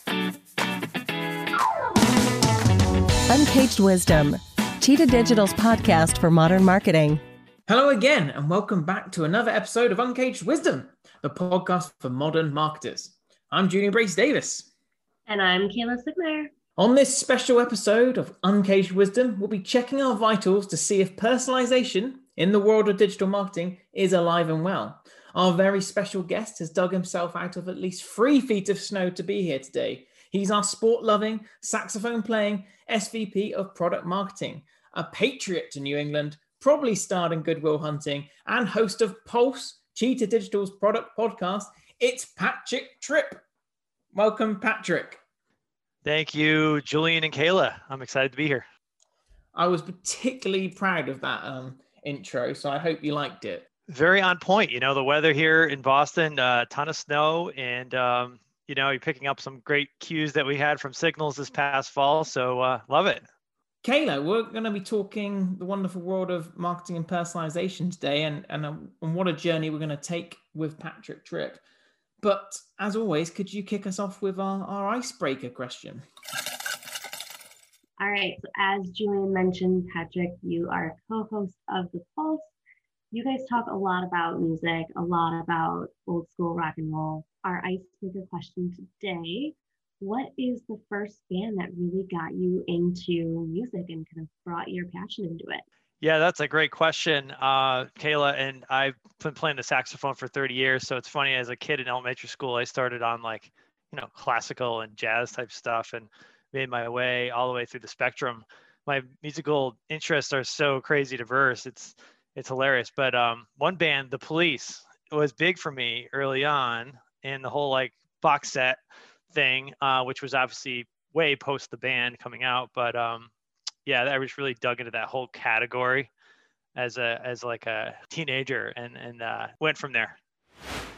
Uncaged Wisdom, Cheetah Digital's podcast for modern marketing. Hello again, and welcome back to another episode of Uncaged Wisdom, the podcast for modern marketers. I'm Julian Brace Davis. And I'm Kayla Sigmeyer. On this special episode of Uncaged Wisdom, we'll be checking our vitals to see if personalization in the world of digital marketing is alive and well. Our very special guest has dug himself out of at least three feet of snow to be here today. He's our sport loving, saxophone playing SVP of product marketing, a patriot to New England, probably starred in Good Will Hunting, and host of Pulse, Cheetah Digital's product podcast. It's Patrick Tripp. Welcome, Patrick. Thank you, Julian and Kayla. I'm excited to be here. I was particularly proud of that um, intro. So I hope you liked it. Very on point. You know, the weather here in Boston, a uh, ton of snow, and um, you know, you're picking up some great cues that we had from signals this past fall. So uh, love it. Kayla, we're going to be talking the wonderful world of marketing and personalization today, and and, um, and what a journey we're going to take with Patrick Tripp. But as always, could you kick us off with our, our icebreaker question? All right. So as Julian mentioned, Patrick, you are co-host of The Pulse. You guys talk a lot about music, a lot about old school rock and roll. Our icebreaker question today, what is the first band that really got you into music and kind of brought your passion into it? Yeah, that's a great question, uh, Kayla. And I've been playing the saxophone for 30 years. So it's funny, as a kid in elementary school, I started on like, you know, classical and jazz type stuff. And made my way all the way through the spectrum. My musical interests are so crazy diverse. It's it's hilarious. But um, one band, The Police, was big for me early on, in the whole like box set thing, uh, which was obviously way post the band coming out. But um, yeah, I was really dug into that whole category as a as like a teenager, and and uh, went from there.